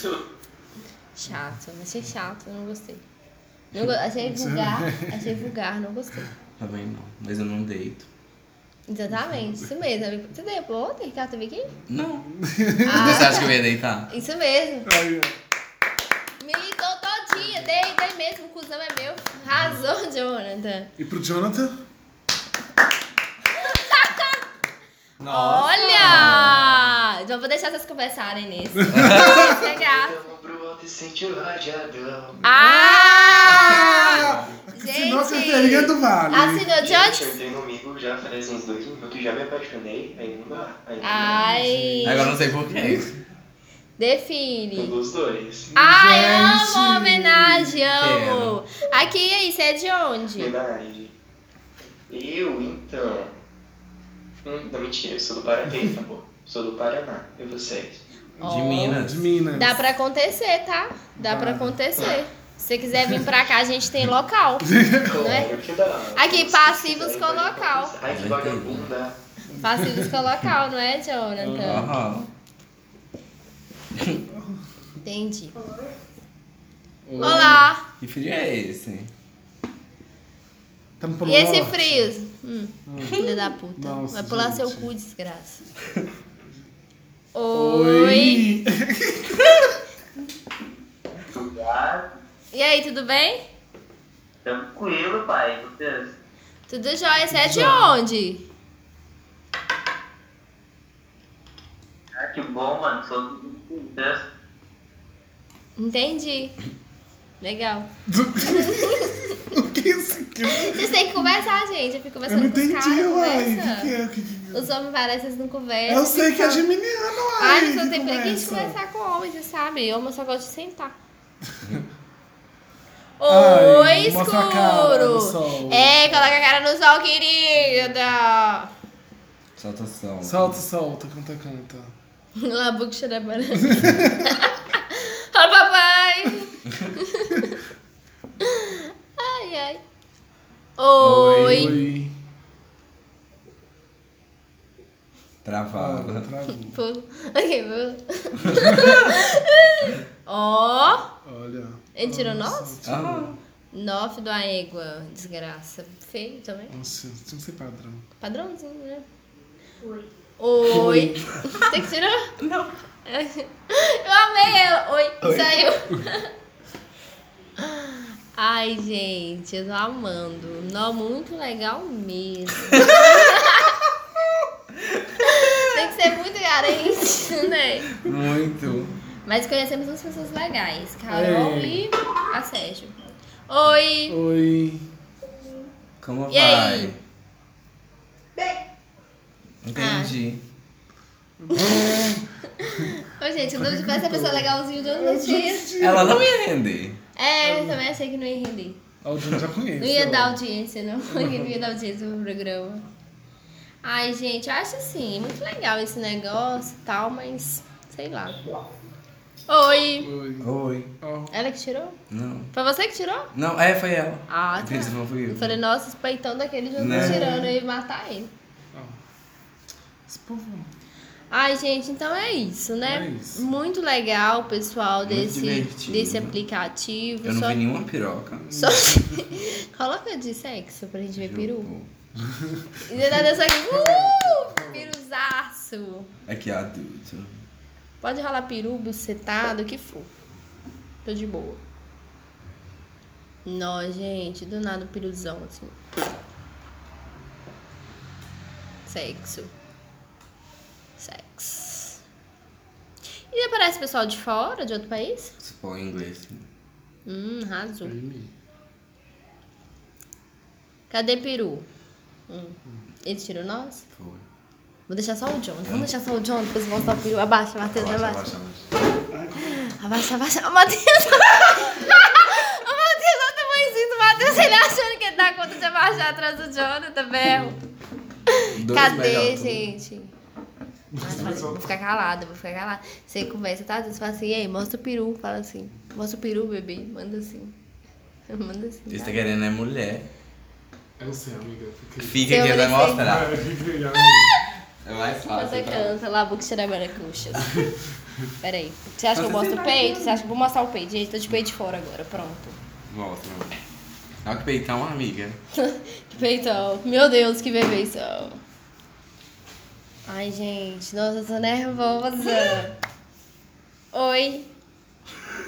Chato, achei chato, não gostei. Não go- achei vulgar, achei vulgar, não gostei. Também não. Mas eu não deito. Exatamente, isso mesmo. amigo. Você deu pra ontem, Ricardo Vicky? Não. Você Ah, acha que eu ia deitar? isso mesmo. Aí, ó. Militou todinha, dei, dei mesmo, o cuzão é meu. Razão, Jonathan. E pro Jonathan? Olha! Já vou deixar vocês conversarem nisso. Isso é graça. Ah! Senão a carteirinha Gente! do Vale. Assinou Ah, de antes? tenho um amigo já faz uns dois minutos, já me apaixonei, aí não dá. Aí Ai! Agora eu não sei porquê. Define. dos dois. Ai, Gente. amo a homenagem, amo. Aqui, e aí, você é de onde? Verdade. Eu, então. Hum, Não, mentira, eu sou do Paraná, tá bom? Sou do Paraná, e vocês? De Minas. De Minas. Assim, Dá pra acontecer, tá? Dá pra acontecer. Se você quiser vir pra cá, a gente tem local. Não é? Claro que dá. Aqui, Se passivos quiserem, com pode local. conversar. Ai, que vagabunda. Passivos com local, não é, Jonathan? Aham. Entendi. Olá! Que frio é esse? Tamo pro E esse norte. frio? Hum, filha da puta. Nossa, Vai pular seu gente. cu, desgraça. Oi! Oi! Lugar E aí, tudo bem? tranquilo, pai. Vocês? Tudo jóia? Você é de onde? Ah, que bom, mano. Sou do vocês. Entendi. Legal. O que é isso aqui? Vocês têm que conversar, gente. Eu fico Eu não conversando com os entendi, caras. uai. conversa. O que que é? O que que- Os homens parecem que não conversam. Eu sei que é ficam- geminiano, uai. Ai, mas que eu tenho preguiça de conversa. conversar com homem, você sabe? Homem só gosta de sentar. Ai, Oi, mostra a cara no escuro! sol. É, coloca a cara no sol, querida! Solta som. Solta, solta, canta, canta. Labuque xerabana. Fala, papai! ai, ai. Oi. Oi. Travada. Travou. Pulo. Ok, pulo. Ó. Olha. Ele tirou nós? Aham. Nove da égua. Desgraça. Feio também. tipo, Nossa, tinha que ser padrão. Padrãozinho, né? Oi. Você que tirou? Não. Eu amei ela. Oi. Saiu. Ai, gente, eu tô amando. Nó muito legal mesmo. Tem que ser muito carente, né? Muito. Mas conhecemos duas pessoas legais, Carol Ei. e a Sérgio. Oi! Oi. Como E aí? vai? Entendi. Ô, gente, quando eu tivesse a pessoa legalzinha, eu não tinha. Ela não ia render. É, eu também achei que não ia render. Ó, o Júnior já conhece. Não ia ó. dar audiência, não. Não ia dar audiência pro programa. Ai, gente, eu acho assim, muito legal esse negócio e tal, mas sei lá. Oi! Oi. Oi. Ó. Ela que tirou? Não. Foi você que tirou? Não, é, foi ela. Ah, Eu tá. pensei que não fui eu. Eu falei, nossa, esse peitão daquele já tá Né? tirando, eu ia matar ele. Esse povo. Ai, gente, então é isso, né? É isso. Muito legal, pessoal, desse, divertido. desse aplicativo. Eu não só vi nenhuma piroca. só... Coloca de sexo pra gente ver peru. Juro. E de nada, só que... Uh! Piruzaço! Aqui, É adulto. Pode rolar peru, bucetado, o que for. Tô de boa. Nó, gente, do nada o piruzão, assim. Sexo. Sexo. E aparece pessoal de fora, de outro país? Se for em inglês. tipo, Hum, arrasou. Amy. Cadê peru? Hum. Ele tirou nós? Foi. Vou deixar só o John. Vamos deixar só o John, depois mostrar o peru. Abaixa, Matheus, abaixa. Abaixa, abaixa, abaixa. Abaixa, abaixa. O Matheus. o Matheus, olha o tamanhozinho do Matheus. Ele acha dar conta de abaixar atrás do Jonathan, berro. Dois Cadê, melhor, gente? Nossa, mas vou ficar calada, vou ficar calada. Você conversa, tá? Você fala assim, ei, mostra o peru. Fala assim, mostra o peru, bebê. Manda assim. Manda assim. Você tá? tá querendo é mulher. É Eu não sei, amiga. tá Fiquei... Fica Seu aqui, vai adolescente. mostrar. É mais Você fácil. tá? cansa lá, boca xerabaracuxa. Peraí. Você acha que eu Mas você mostro tá o peito? Você acha que eu vou mostrar o peito? Gente, tô de peito de fora agora, pronto. Mostra. Olha que peitão, então, amiga. Que peitão. Meu Deus, que bebê são. Ai, gente. Nossa, eu tô nervosa. Oi.